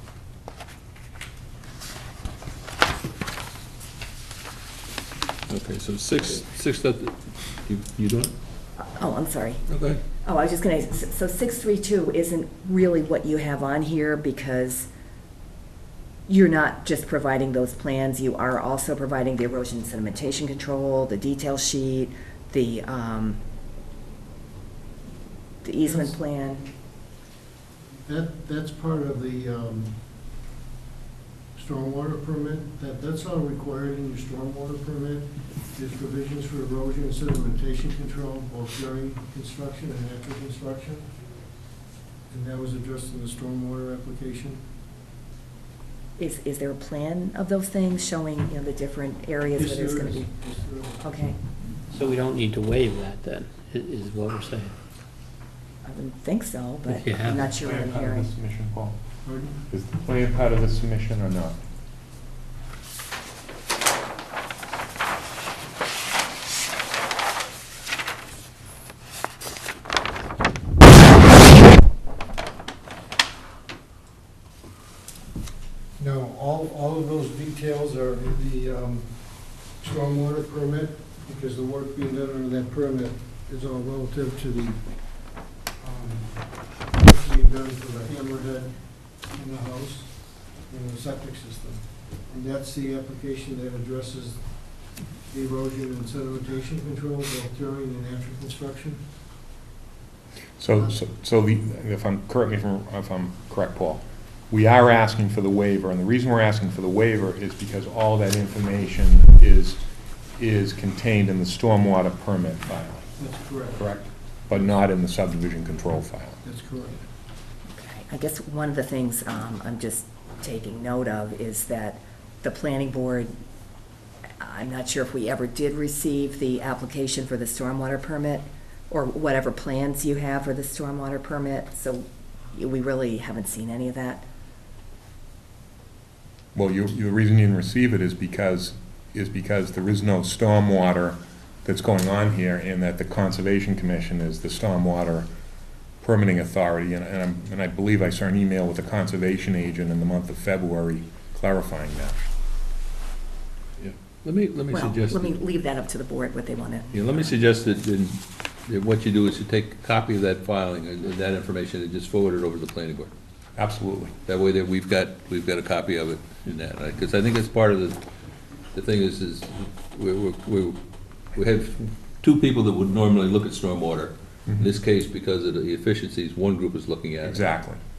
Okay, so six, six, that, you, you doing? Oh, I'm sorry. Okay. Oh, I was just gonna, so 632 isn't really what you have on here because you're not just providing those plans, you are also providing the erosion sedimentation control, the detail sheet, the, um, the easement Yes. plan. That, that's part of the um, stormwater permit, that, that's all required in your stormwater permit. There's provisions for erosion and sedimentation control, both during construction and after construction. And that was addressed in the stormwater application. Is, is there a plan of those things showing, you know, the different areas Yes, where there's there gonna is. be? Yes, there is. Okay, So we don't need to waive that then, i- is what we're saying. I wouldn't think so, but If you I'm have not okay. sure what Plan I'm part of the hearing. submission, Paul? Pardon? Is the plan part of the submission or not? No, all, all of those details are in the um, stormwater permit, because the work being done under that permit is all relative to the, um, work being done for the hammerhead in the house and the septic system. And that's the application that addresses the erosion and sedimentation control both during and after construction. So, so- so the, if I'm, correct me if I'm, if I'm correct, Paul, we are asking for the waiver, and the reason we're asking for the waiver is because all that information is, is contained in the stormwater permit filing, That's correct. correct? But not in the subdivision control filing. That's correct. Okay. I guess one of the things um, I'm just taking note of is that the planning board, I'm not sure if we ever did receive the application for the stormwater permit or whatever plans you have for the stormwater permit, so we really haven't seen any of that. Well, you, you- the reason you didn't receive it is because, is because there is no stormwater that's going on here, and that the Conservation Commission is the stormwater permitting authority, and, and I'm, and I believe I saw an email with the conservation agent in the month of February clarifying that. Let me, let me Well, suggest, let me that- leave that up to the board, what they want to. yeah, let me suggest that, then- that what you do is to take a copy of that filing, and that information, and just forward it over to the planning board. Absolutely. That way that we've got, we've got a copy of it in that, because I think that's part of the, the thing is, is we, we- we, we have two people that would normally look at stormwater. In this case, because of the efficiencies, one group is looking at it. Mm-hmm. Exactly.